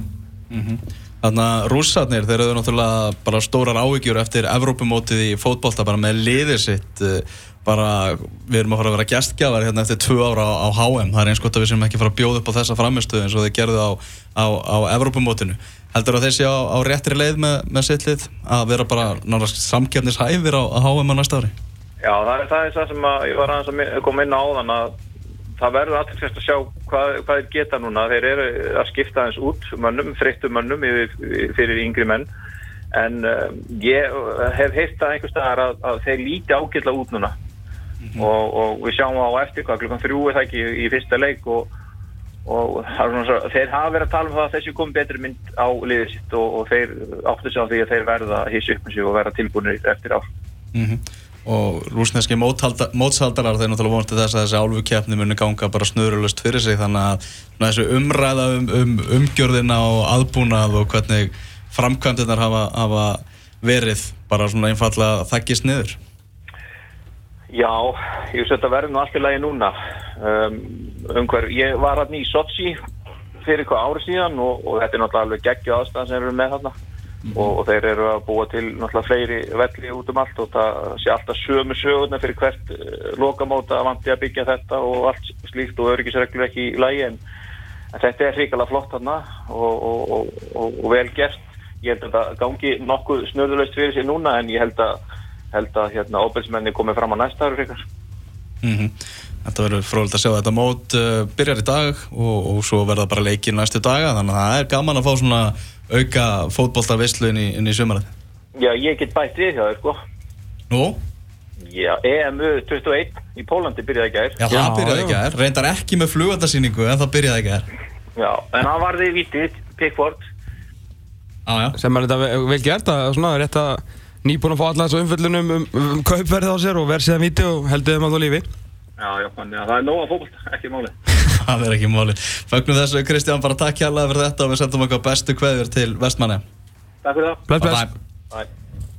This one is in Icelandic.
Þannig að rússarnir, þeir eru náttúrulega bara stórar áhyggjur eftir Evrópumótið í fótbolta bara með liðið sitt eh, bara, við erum að fara að vera gestgjafar hérna eftir tvö ára á, á HM það er eins gott að við sem ekki fara að bjóða upp á þessa framistöðu eins og þeir gerðu á, á, á Evrópumótinu heldur að þeir séu á, á réttri leið með, með sitt lið að vera bara náttúrulega samkefnishæfir á, á HM á næsta ári Já, það er það, er það sem að ég var aðeins að koma inn á áðan að það verður aðtilsvægt að sjá hvað, hvað þeir geta núna. Þeir eru að skipta aðeins út mönnum, þreyttum mönnum yfir, fyrir yngri menn. En uh, ég hef heyrt það einhvers staðar að, að þeir líti ágætla út núna. og, og við sjáum á eftir hvað klukkan þrjú er það ekki í, í fyrsta leik og, og svo, þeir hafa verið að tala um það að þessi kom betri mynd á liðið sitt og, og þeir áttu sig á því að þeir verða að hissa upp með sig og verða tilbúinir eftir ár. mm og rúsneski mótshaldarar þeir náttúrulega vonandi þess að þessi álfukeppni muni ganga bara snurulust fyrir sig þannig að þessu umræða um, um umgjörðina og aðbúnað og hvernig framkvæmdirnar hafa, hafa verið bara svona einfallega þakkist niður Já, ég veist þetta verður nú allt í lagi núna. Um, um hver, ég var hann í Sochi fyrir hvað ári síðan og, og þetta er náttúrulega alveg geggju aðstæðan sem eru með þarna. Og, og þeir eru að búa til náttúrulega fleiri velli út um allt og það sé alltaf sömu sögurna fyrir hvert uh, lokamóta vanti að byggja þetta og allt slíkt og örgisreglur ekki í lagi en, en þetta er hrikalega flott þarna og, og, og vel gert. Ég held að það gangi nokkuð snurðulegst fyrir sig núna en ég held að held að hérna óbelsmenni komið fram á næsta ári hrikar mm Þetta verður frólægt að sjá þetta mót uh, byrjar í dag og, og svo verða bara leikir næstu daga þannig að það er gaman að fá svona auka fótboltarvislu inn í, inn í sumarið. Já, ég get bætt við hjá þér, sko. Nú? Já, EMU 21 í Pólandi byrjaði ekki Já, það byrjaði ekki að er reyndar ekki með flugaldarsýningu en það byrjaði ekki að er Já, en hann varði í vitið, Pickford. Já. sem er þetta ve- vel gert að svona rétt að nýbúin að fá alla þessu umföllunum um, um, um kaupverð á sér og verð síðan víti og heldið þeim að á lífi Já, já, þannig að það er nóga fókbalt, ekki máli það er ekki máli Fögnum þessu Kristján bara takk hérlega fyrir þetta og við sendum eitthvað bestu kveður til vestmanni Takk fyrir það Bless, bless. Bye. Bye.